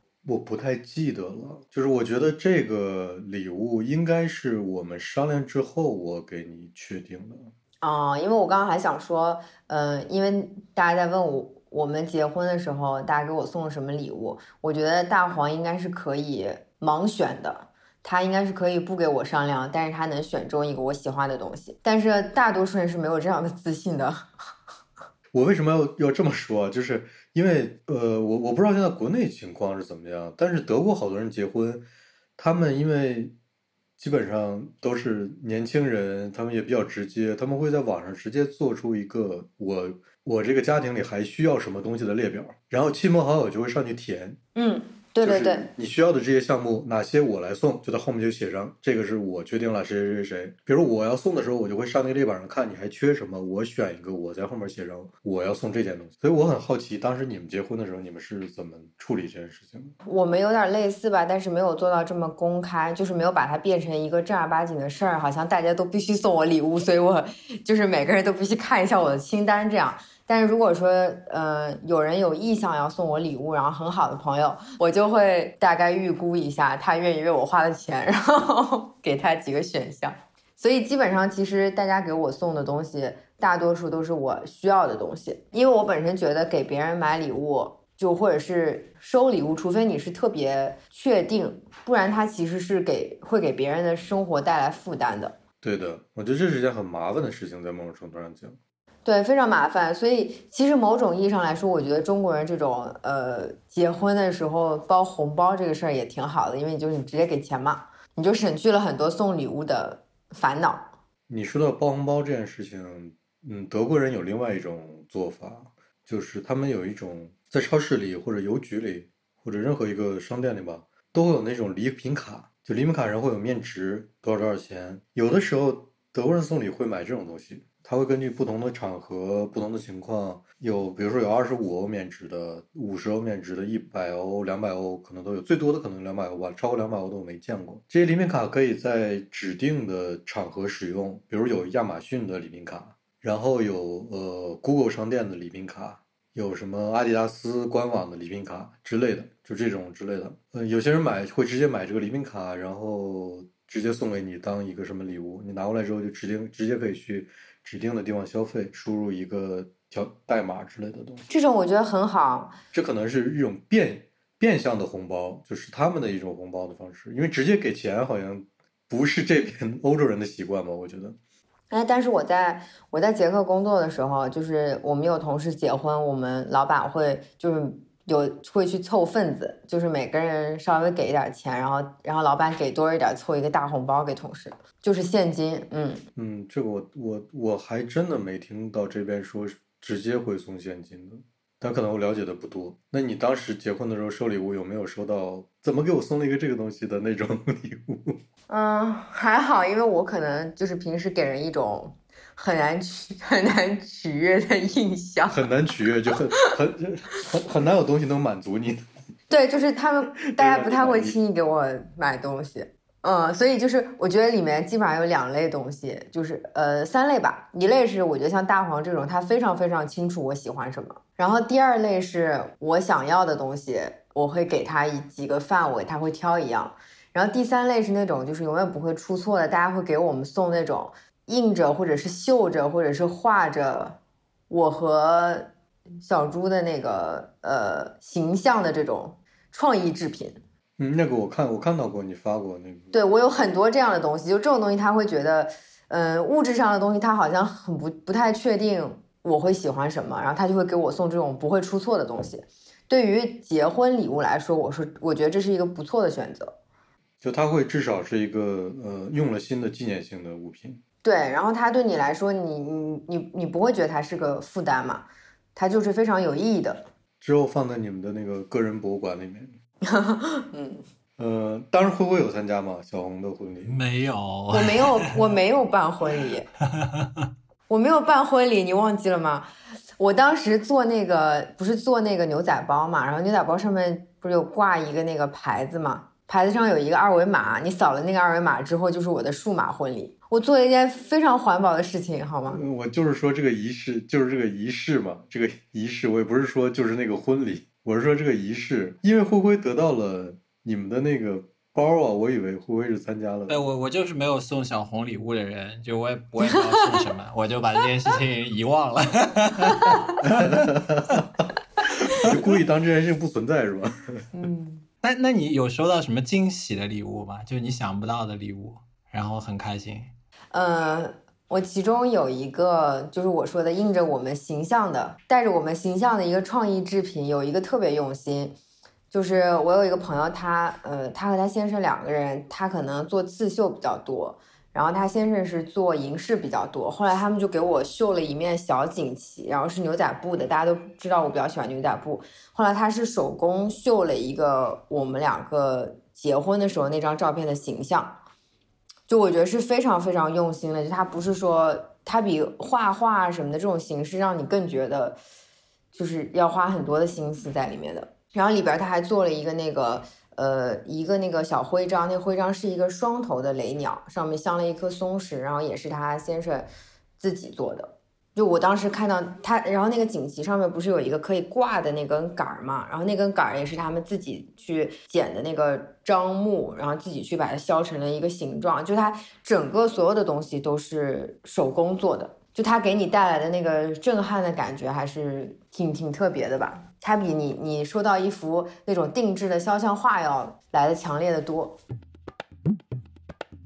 我不太记得了，就是我觉得这个礼物应该是我们商量之后我给你确定的。啊，因为我刚刚还想说，嗯，因为大家在问我我们结婚的时候大家给我送了什么礼物，我觉得大黄应该是可以盲选的。他应该是可以不给我商量，但是他能选中一个我喜欢的东西。但是大多数人是没有这样的自信的。我为什么要要这么说？就是因为呃，我我不知道现在国内情况是怎么样，但是德国好多人结婚，他们因为基本上都是年轻人，他们也比较直接，他们会在网上直接做出一个我我这个家庭里还需要什么东西的列表，然后亲朋好友就会上去填。嗯。对对对，你需要的这些项目哪些我来送，就在后面就写上，这个是我决定了谁谁谁谁。比如我要送的时候，我就会上那个列表上看你还缺什么，我选一个，我在后面写上我要送这件东西。所以我很好奇，当时你们结婚的时候，你们是怎么处理这件事情的？我们有点类似吧，但是没有做到这么公开，就是没有把它变成一个正儿八经的事儿，好像大家都必须送我礼物，所以我就是每个人都必须看一下我的清单这样。但是如果说，呃，有人有意向要送我礼物，然后很好的朋友，我就会大概预估一下他愿意为我花的钱，然后给他几个选项。所以基本上，其实大家给我送的东西，大多数都是我需要的东西。因为我本身觉得给别人买礼物，就或者是收礼物，除非你是特别确定，不然他其实是给会给别人的生活带来负担的。对的，我觉得这是件很麻烦的事情，在某种程度上讲。对，非常麻烦。所以其实某种意义上来说，我觉得中国人这种呃结婚的时候包红包这个事儿也挺好的，因为就是你直接给钱嘛，你就省去了很多送礼物的烦恼。你说到包红包这件事情，嗯，德国人有另外一种做法，就是他们有一种在超市里或者邮局里或者任何一个商店里吧，都会有那种礼品卡，就礼品卡上会有面值多少多少钱。有的时候德国人送礼会买这种东西。他会根据不同的场合、不同的情况，有比如说有二十五欧面值的、五十欧面值的、一百欧、两百欧，可能都有，最多的可能两百欧吧，超过两百欧的我没见过。这些礼品卡可以在指定的场合使用，比如有亚马逊的礼品卡，然后有呃 Google 商店的礼品卡，有什么阿迪达斯官网的礼品卡之类的，就这种之类的。嗯，有些人买会直接买这个礼品卡，然后直接送给你当一个什么礼物，你拿过来之后就直接直接可以去指定的地方消费，输入一个条代码之类的东西。这种我觉得很好。这可能是一种变变相的红包，就是他们的一种红包的方式，因为直接给钱好像不是这边 欧洲人的习惯吧？我觉得。哎，但是我在我在捷克工作的时候，就是我们有同事结婚，我们老板会就是有会去凑份子，就是每个人稍微给一点钱，然后然后老板给多一点，凑一个大红包给同事，就是现金。嗯嗯，这个我我我还真的没听到这边说直接会送现金的。但可能我了解的不多。那你当时结婚的时候收礼物有没有收到怎么给我送了一个这个东西的那种 礼物？嗯，还好，因为我可能就是平时给人一种很难取 很难取悦的印象，很难取悦，就很很很很难有东西能满足你。对，就是他们大家不太会轻易给我买东西。嗯，所以就是我觉得里面基本上有两类东西，就是呃三类吧。一类是我觉得像大黄这种，他非常非常清楚我喜欢什么。然后第二类是我想要的东西，我会给他一几个范围，他会挑一样。然后第三类是那种就是永远不会出错的，大家会给我们送那种印着或者是绣着或者是画着我和小猪的那个呃形象的这种创意制品。嗯，那个我看我看到过，你发过那个。对我有很多这样的东西，就这种东西他会觉得，嗯，物质上的东西他好像很不不太确定我会喜欢什么，然后他就会给我送这种不会出错的东西。对于结婚礼物来说，我说我觉得这是一个不错的选择。就他会至少是一个呃用了心的纪念性的物品。对，然后他对你来说，你你你你不会觉得它是个负担嘛？它就是非常有意义的。之后放在你们的那个个人博物馆里面。嗯，呃，当时灰灰有参加吗？小红的婚礼没有，我没有，我没有办婚礼，我没有办婚礼，你忘记了吗？我当时做那个不是做那个牛仔包嘛，然后牛仔包上面不是有挂一个那个牌子嘛，牌子上有一个二维码，你扫了那个二维码之后就是我的数码婚礼。我做了一件非常环保的事情，好吗？我就是说这个仪式，就是这个仪式嘛，这个仪式我也不是说就是那个婚礼。我是说这个仪式，因为灰灰得到了你们的那个包啊，我以为灰灰是参加了。对我，我就是没有送小红礼物的人，就我也我也不知道送什么，我就把这件事情遗忘了。就故意当这件事情不存在是吧？嗯。那那你有收到什么惊喜的礼物吗？就是你想不到的礼物，然后很开心。嗯。我其中有一个，就是我说的印着我们形象的，带着我们形象的一个创意制品，有一个特别用心。就是我有一个朋友，他呃，他和他先生两个人，他可能做刺绣比较多，然后他先生是做银饰比较多。后来他们就给我绣了一面小锦旗，然后是牛仔布的，大家都知道我比较喜欢牛仔布。后来他是手工绣了一个我们两个结婚的时候那张照片的形象。就我觉得是非常非常用心的，就他不是说他比画画什么的这种形式让你更觉得就是要花很多的心思在里面的。然后里边他还做了一个那个呃一个那个小徽章，那徽章是一个双头的雷鸟，上面镶了一颗松石，然后也是他先生自己做的。就我当时看到他，然后那个锦旗上面不是有一个可以挂的那根杆儿嘛？然后那根杆儿也是他们自己去剪的那个樟木，然后自己去把它削成了一个形状。就它整个所有的东西都是手工做的，就它给你带来的那个震撼的感觉还是挺挺特别的吧？它比你你收到一幅那种定制的肖像画要来的强烈的多。